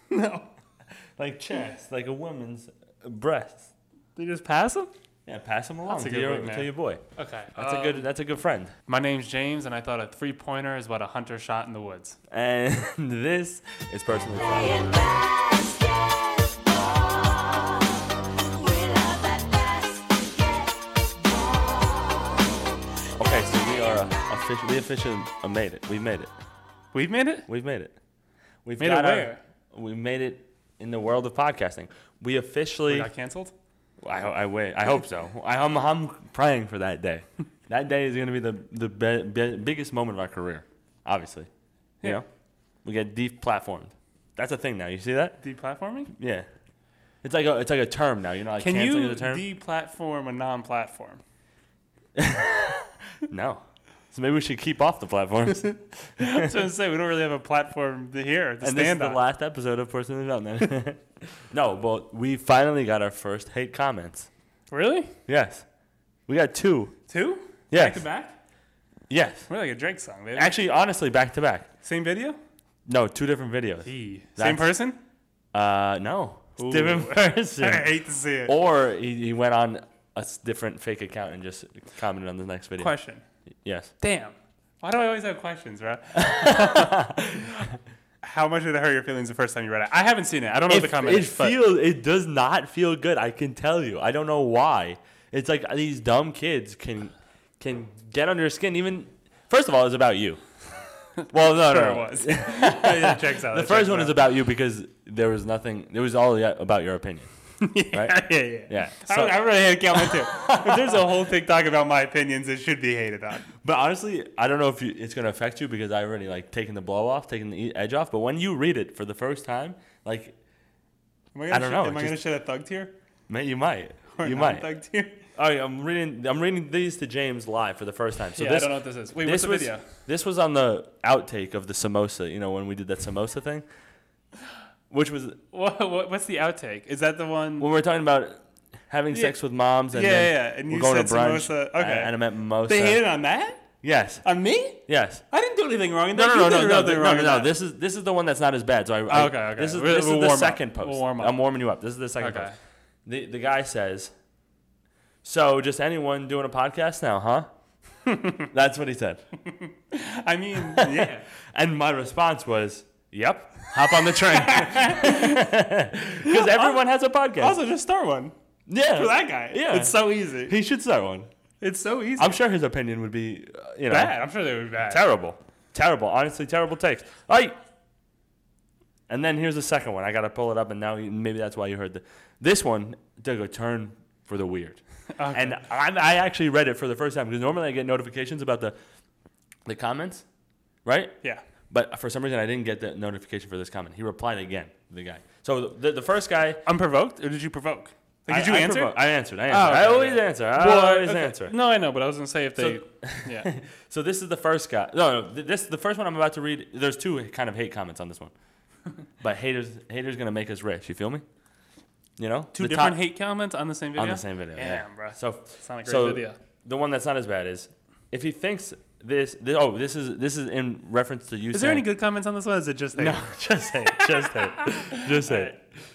no. Like chest, like a woman's breast. They just pass him? Yeah, pass him along That's a to good your, wingman. to your boy. Okay. That's a um, good. That's a good friend. My name's James, and I thought a three pointer is what a hunter shot in the woods. And this is personally. Playing basketball. We love that basketball. Okay, so we are official. We officially made it. We've made it. We've made it? We've made it. We've Made it got our- where? we made it in the world of podcasting. We We officially. got canceled? I, ho- I wait. I hope so. I, I'm, I'm praying for that day. that day is going to be the the be, be- biggest moment of our career. Obviously, you Yeah. know, we get deplatformed. That's a thing now. You see that? Deplatforming? Yeah. It's like a it's like a term now. You know, like Can canceling you the term. deplatform a non platform? no. So maybe we should keep off the platforms. and I was going to say, we don't really have a platform to here to this is stand the on. last episode of Personally Development. no, but we finally got our first hate comments. really? Yes, we got two. Two? Back Yes, to back? yes. We're like a Drake song, baby. Actually, honestly, back to back. Same video? No, two different videos. Same That's- person? Uh, no, It's E. Ooh. different I person. hate to see it. or he, he went on a s- different fake account and just commented on the next video. Question. Yes. Damn. Why do I always have questions, bro? How much did it hurt your feelings the first time you read it? I haven't seen it. I don't know what It, the comment it is. but- feels it does not feel good. I can tell you. I don't know why. It's like these dumb kids can can get under your skin. Even first of all, it's about you. Well, no, Sure no, it no. was. Yeah, it checks out. The It first checks one is out. about you because there was nothing. It was all yet about your opinion. right? yeah, yeah, yeah. Yeah. I, So- I really hate Calvin too. if there's a whole TikTok about my opinions, it should be hated on. But honestly, I don't know if you, it's gonna affect you because I already like taken the blow off, taken the e- edge off. But when you read it for the first time, like Am I, gonna I don't sh- know, Am I it gonna just- shed a thug tear? man, you might, Or you a might. Thug tear. All right, I'm reading, I'm reading these to James live for the first time. So yeah, this, I don't know what this is. Wait, this what's the was video? this was on the outtake of the samosa. You know when we did that samosa thing, which was when What, what, what's the outtake? Is that the one? we were talking about having sex with moms and Yeah, then yeah, yeah. And we're you going to said brunch. samosa. and- Okay. and I meant mimosa. they hated on that? Yes, On me? yes. I didn't do anything wrong. in No, that. no, You no, no, did no, nothing no, wrong no, in no. that. This is this is the one that's not as bad. So I, I Okay, okay. This is We'll- this we'll is the warm up. second post. We'll warm up. I'm warming you up. This is the second Okay. post. The the guy says, "So just anyone doing a podcast now, huh?" that's what he said. I mean, yeah. And my response was, "Yep, hop on the train," because everyone has a podcast. also, just start one yeah, for that guy. Yeah, it's so easy. he should start one. It's so easy. I'm sure his opinion would be, uh, you know, bad. I'm sure they would be bad. terrible, terrible. Honestly, terrible takes. All right. And then here's the second one. I gotta pull it up, and now you, maybe that's why you heard the. This one took a turn for the weird, Okay. and I, I actually read it for the first time because normally I get notifications about the, the comments, right? Yeah. But for some reason I didn't get the notification for this comment. He replied again, the guy. So the, the first guy. Unprovoked, or did you provoke? Like, did I, you I answer? provo- I answered. I Oh, answered. I okay, always yeah. answer. I Well, always okay. answer. No, I know, but I was gonna say if they. So- yeah. So this is the first guy. No, no th- this the first one I'm about to read. There's two kind of hate comments on this one, but haters haters gonna make us rich. You feel me? You know, Two The different top- hate comments on the same video. on the same video. Damn, yeah. bro. So It's not a great so video. the one that's not as bad is if he thinks this. this oh, this is this is in reference to you. Is there any good comments on this one? Or is it just hate? No, just hate, just hate, just hate. Alright.